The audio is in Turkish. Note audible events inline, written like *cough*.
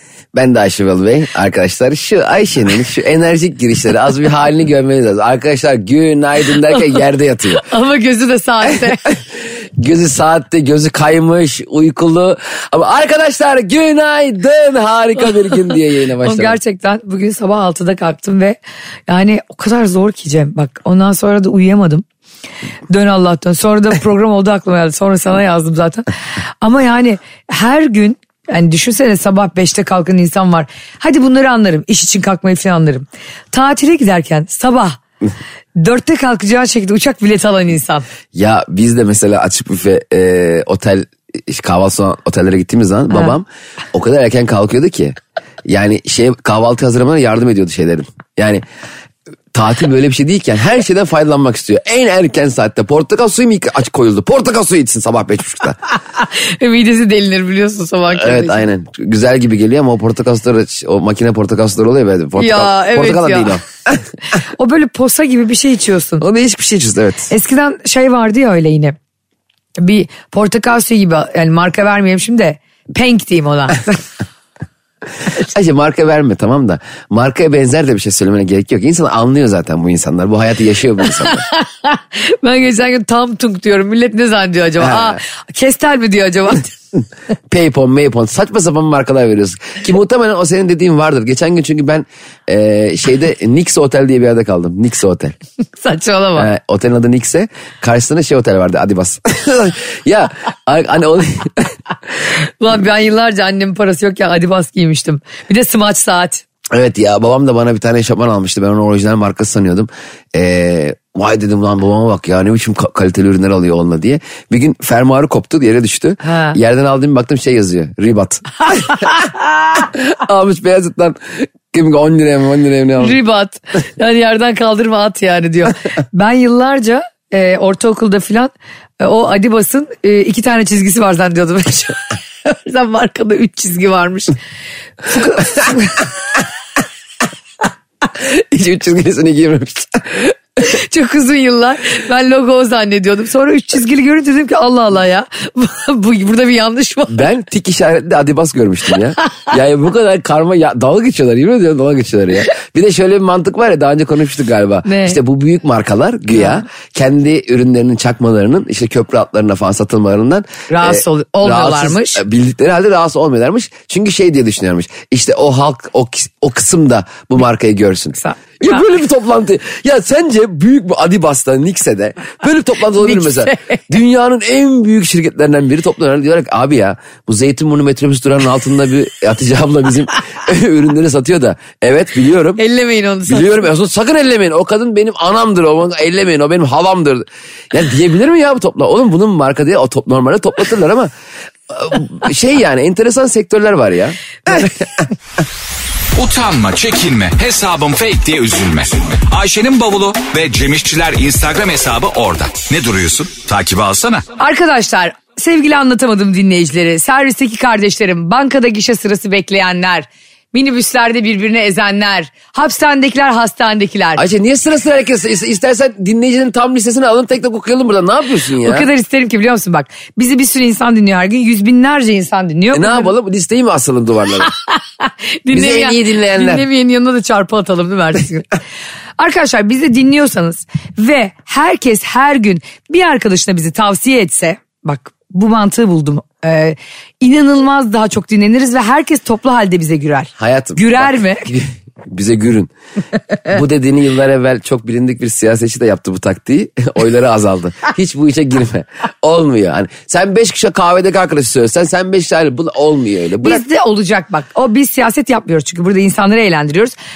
Ben de Ayşe Balı Bey. Arkadaşlar şu Ayşe'nin şu enerjik girişleri az bir halini görmeniz lazım. Arkadaşlar günaydın derken yerde yatıyor. Ama gözü de saatte. Gözü saatte, gözü kaymış, uykulu. Ama arkadaşlar günaydın harika bir gün diye yayına Oğlum başladım. gerçekten bugün sabah 6'da kalktım ve yani o kadar zor ki Cem. Bak ondan sonra da uyuyamadım. Dön Allah dön. Sonra da program oldu aklıma geldi. Sonra sana yazdım zaten. Ama yani her gün yani düşünsene sabah 5'te kalkan insan var. Hadi bunları anlarım. İş için kalkmayı falan anlarım. Tatile giderken sabah 4'te kalkacağı şekilde uçak bileti alan insan. Ya biz de mesela açık büfe e, otel işte kahvaltı sonra otellere gittiğimiz zaman babam o kadar erken kalkıyordu ki. Yani şey kahvaltı hazırlamana yardım ediyordu şeylerim. Yani tatil böyle bir şey değilken her şeyden faydalanmak istiyor. En erken saatte portakal suyu mu ilk açık koyuldu? Portakal suyu içsin sabah *laughs* beş buçukta. Midesi delinir biliyorsun sabah evet aynen. Güzel gibi geliyor ama o portakal suları o makine portakal suları oluyor böyle. Portakal, Ya, evet portakal da ya. değil o. *laughs* O böyle posa gibi bir şey içiyorsun. Onu hiçbir şey içiyorsun evet. Eskiden şey vardı ya öyle yine. Bir portakal suyu gibi yani marka vermeyeyim şimdi de Penk diyeyim *laughs* ona. Sadece marka verme tamam da markaya benzer de bir şey söylemene gerek yok. İnsan anlıyor zaten bu insanlar. Bu hayatı yaşıyor bu insanlar. ben geçen gün tam tunk diyorum. Millet ne zannediyor acaba? Ha. Aa, kestel mi diyor acaba? *laughs* Paypon, Maypon saçma sapan markalar veriyorsun. Ki muhtemelen o senin dediğin vardır. Geçen gün çünkü ben e, şeyde Nix Otel diye bir yerde kaldım. Nix Otel. Saçmalama. E, otelin adı Nix'e. Karşısında şey otel vardı Adibas. *laughs* ya hani o... Ulan ben yıllarca annemin parası yok ya Adibas giymiştim. Bir de smaç saat. Evet ya babam da bana bir tane şapan almıştı. Ben onu orijinal markası sanıyordum. Ee, vay dedim lan babama bak ya ne biçim ka- kaliteli ürünler alıyor onunla diye. Bir gün fermuarı koptu yere düştü. Ha. Yerden aldığım baktım şey yazıyor. *laughs* Ribat. Almış Beyazıt'tan kim 10 liraya mı 10 liraya mı ne *laughs* almış. Ribat. Yani yerden kaldırma at yani diyor. Ben yıllarca e, ortaokulda filan e, o Adibas'ın e, iki tane çizgisi var zannediyordum. *laughs* Sen markada üç çizgi varmış. Hiç üç çizgilisini giymemiş. Çok uzun yıllar ben logo o zannediyordum. Sonra üç çizgili görünce dedim ki Allah Allah ya. *laughs* Bu, burada bir yanlış var. *laughs* Ben tik işaretli adibas görmüştüm ya. Yani bu kadar karma ya, dalga geçiyorlar yemin ediyorum dalga geçiyorlar ya. Bir de şöyle bir mantık var ya daha önce konuşmuştuk galiba. Ne? İşte bu büyük markalar güya kendi ürünlerinin çakmalarının işte köprü atlarına falan satılmalarından. e, Rahatsız ol- olmuyorlarmış. rahatsız- e, bildikleri halde rahatsız olmuyorlarmış. Çünkü şey diye düşünüyormuş. İşte o halk o, kis- o kısım da bu markayı görsün. Kısa. Ya böyle bir toplantı. Ya sence büyük bir Adibas'ta, Nixe'de böyle bir toplantı olabilir mi Nix'e. mesela? Dünyanın en büyük şirketlerinden biri toplanıyor. Diyorlar ki abi ya bu Zeytinburnu metrobüs durağının altında bir *laughs* Hatice abla bizim ürünleri satıyor da. Evet biliyorum. Ellemeyin onu sen. Biliyorum Ersun sakın ellemeyin. O kadın benim anamdır. O ellemeyin. O benim halamdır. Ya diyebilir mi ya bu topla? Oğlum bunun marka diye o top normalde toplatırlar ama şey yani enteresan sektörler var ya. Utanma, çekinme, hesabım fake diye üzülme. Ayşe'nin bavulu ve Cemişçiler Instagram hesabı orada. Ne duruyorsun? Takibi alsana. Arkadaşlar sevgili anlatamadım dinleyicileri, servisteki kardeşlerim, bankada gişe sırası bekleyenler, minibüslerde birbirini ezenler, hapishanedekiler, hastanedekiler. Ayşe niye sıra sıra herkes istersen dinleyicinin tam listesini alalım tek tek okuyalım burada. Ne yapıyorsun ya? o kadar isterim ki biliyor musun bak bizi bir sürü insan dinliyor her gün yüz binlerce insan dinliyor. E ne yapalım? Listeyi mi asalım duvarlara? Bizi en iyi dinleyenler. Dinlemeyenin yanına da çarpı atalım değil mi ertesi *laughs* gün? Arkadaşlar bizi dinliyorsanız ve herkes her gün bir arkadaşına bizi tavsiye etse bak bu mantığı buldum. Ee, inanılmaz daha çok dinleniriz ve herkes toplu halde bize güler. Hayatım. Gürer bak, *laughs* mi? Bize gürün. bu dediğini yıllar evvel çok bilindik bir siyasetçi de yaptı bu taktiği. *laughs* Oyları azaldı. Hiç bu işe girme. Olmuyor. Hani sen beş kişi kahvedeki arkadaşı söylesen sen beş tane. Bu olmuyor öyle. Bırak. Bizde olacak bak. O biz siyaset yapmıyoruz çünkü burada insanları eğlendiriyoruz.